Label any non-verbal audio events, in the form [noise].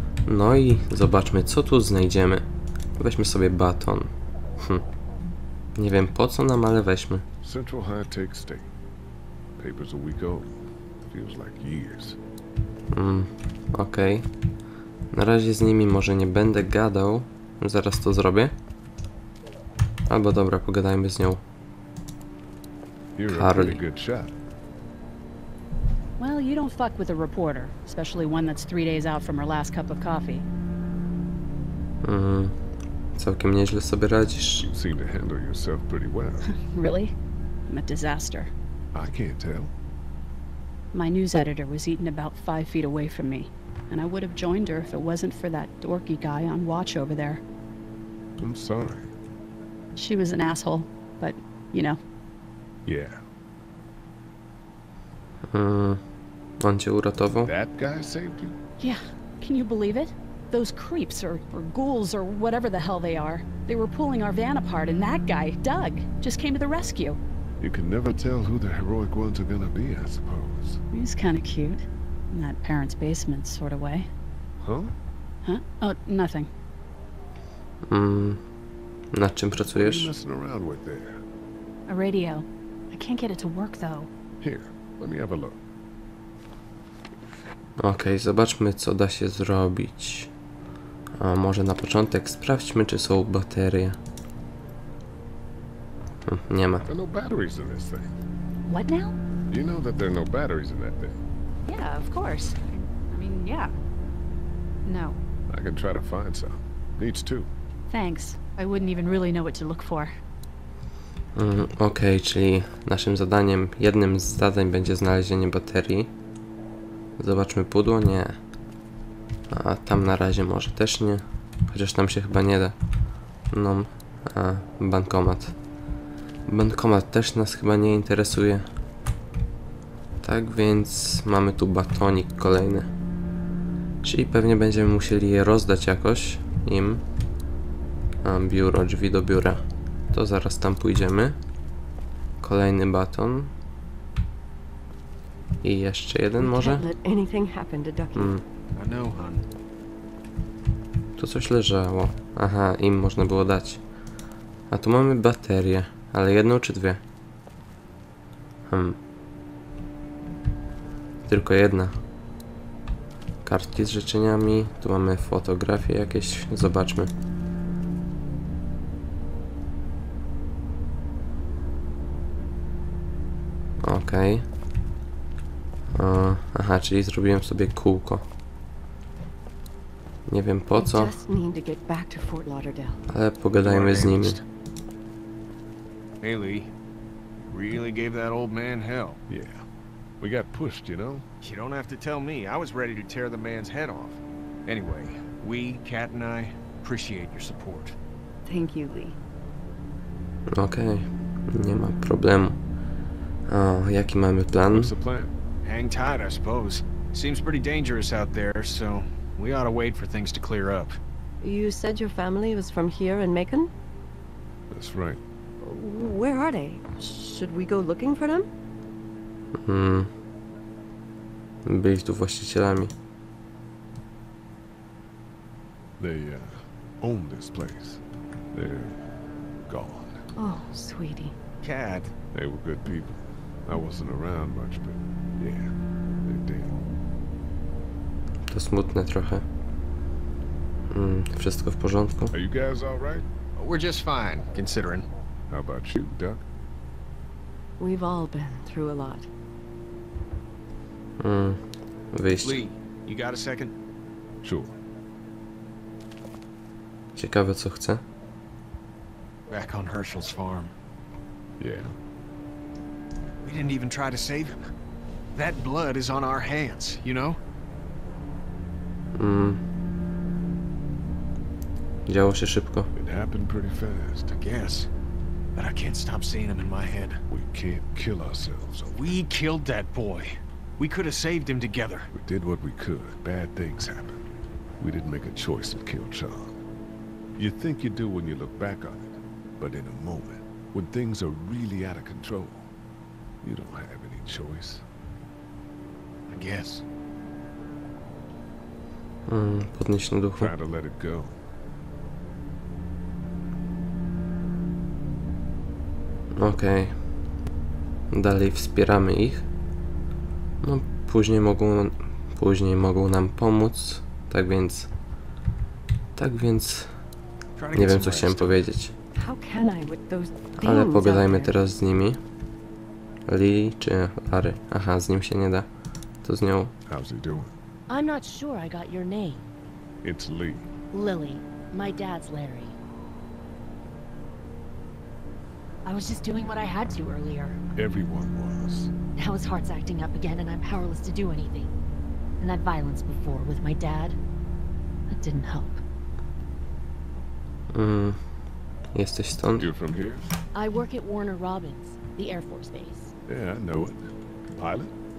No i zobaczmy, co tu znajdziemy. Weźmy sobie baton. Hm. Nie wiem po co nam, ale weźmy. Central High Tech State. Paper's a week old. Feels like years. Mm, okej. Na razie z nimi może nie będę gadał. Zaraz to zrobię. Albo dobra, pogadajmy z nią. You're a pretty Carly. good shot. Well, you don't fuck with a reporter, especially one that's three days out from her last cup of coffee. Mm, całkiem nieźle sobie radzisz. You seem to handle yourself pretty well. [laughs] Really? I'm a disaster. I can't tell. My news editor was eaten about five feet away from me, and I would have joined her if it wasn't for that dorky guy on watch over there. I'm sorry. She was an asshole, but, you know, Yeah. Mm, on cię uratował? That guy saved you? yeah, can you believe it? Those creeps, or, or ghouls, or whatever the hell they are, they were pulling our van apart, and that guy, Doug, just came to the rescue. You can never tell who the heroic ones are gonna be, I suppose. He's kind of cute, in that parents' basement sort of way. Huh? Huh? Oh, nothing. Mm, nad czym What are you pracujesz? messing around with there? A radio. I can't get it to work though. Here, let me have a look. Okej, zobaczmy co da się zrobić. A może na początek sprawdźmy czy są baterie. Hm, nie ma. There are no batteries in this thing. What now? You know that there are no batteries in that thing. Yeah, of course. I mean, yeah. No, I can try to find some. Needs two. thanks. I wouldn't even really know what to look for. Mm, Okej, czyli naszym zadaniem, jednym z zadań będzie znalezienie baterii. Zobaczmy pudło, nie. A tam na razie może też nie. Chociaż tam się chyba nie da. No, a bankomat. Bankomat też nas chyba nie interesuje. Tak więc mamy tu batonik kolejny. Czyli pewnie będziemy musieli je rozdać jakoś im. A, biuro, drzwi do biura. To zaraz tam pójdziemy. Kolejny baton. I jeszcze jeden może? Mm, hon. tu coś leżało. Aha, im można było dać. A tu mamy baterię. Ale jedną czy dwie? Hmm. Tylko jedna. Kartki z życzeniami. Tu mamy fotografie jakieś. Zobaczmy. Okej. O, Aha, czyli zrobiłem sobie kółko. Nie wiem po co, ale pogadajmy z nimi. Hey, Lee. Really gave that old man hell. Yeah. We got pushed, you know? You don't have to tell me. I was ready to tear the man's head off. Anyway, we, Kat and I, appreciate your support. Thank you, Lee. Okej, nie ma problemu. O, jaki mamy plan? What's the plan? Hang tight, I suppose. Seems pretty dangerous out there, so we ought to wait for things to clear up. You said your family was from here in Macon? That's right. Where are they? Should we go looking for them? Hmm. Byli tu właścicielami. They, uh, own this place. They're gone. Oh, sweetie. Kat, They were good people. I wasn't around much, but yeah, they're dead. To smutne trochę. Mm, wszystko w porządku? Are you guys all right? we're just fine, considering. How about you, Duck? We've all been through a lot. Mm, wyjście. Lee, you got a second? Sure. Ciekawe co chce. Back on Herschel's farm. Yeah. We didn't even try to save him. That blood is on our hands, you know? Mm. Działo się szybko. It happened pretty fast. I guess. But I can't stop seeing him in my head. We can't kill ourselves over We killed that boy. We could have saved him together. We did what we could. Bad things happen. We didn't make a choice to kill Sean. You think you do when you look back on it, but in a moment, When things are really out of control, you don't have any choice. I guess. Mm, duchu. Try to let it go. Okej. Dalej wspieramy ich. No, później mogą, później mogą nam pomóc. Tak więc. Tak więc. Nie wiem, co chciałem powiedzieć. Ale pogadajmy teraz z nimi. Lee czy Larry? Aha, z nim się nie da. To z nią. How's he doing? I'm not sure I got your name. It's Lee. Lily. My dad's Larry. I was just doing what I had to earlier. Everyone was. Now his heart's acting up again and I'm powerless to do anything. And that violence before with my dad, that didn't help. Mm, jesteś stąd? You're from here? I work at Warner Robins, the Air Force Base. Yeah, I know it. Pilot?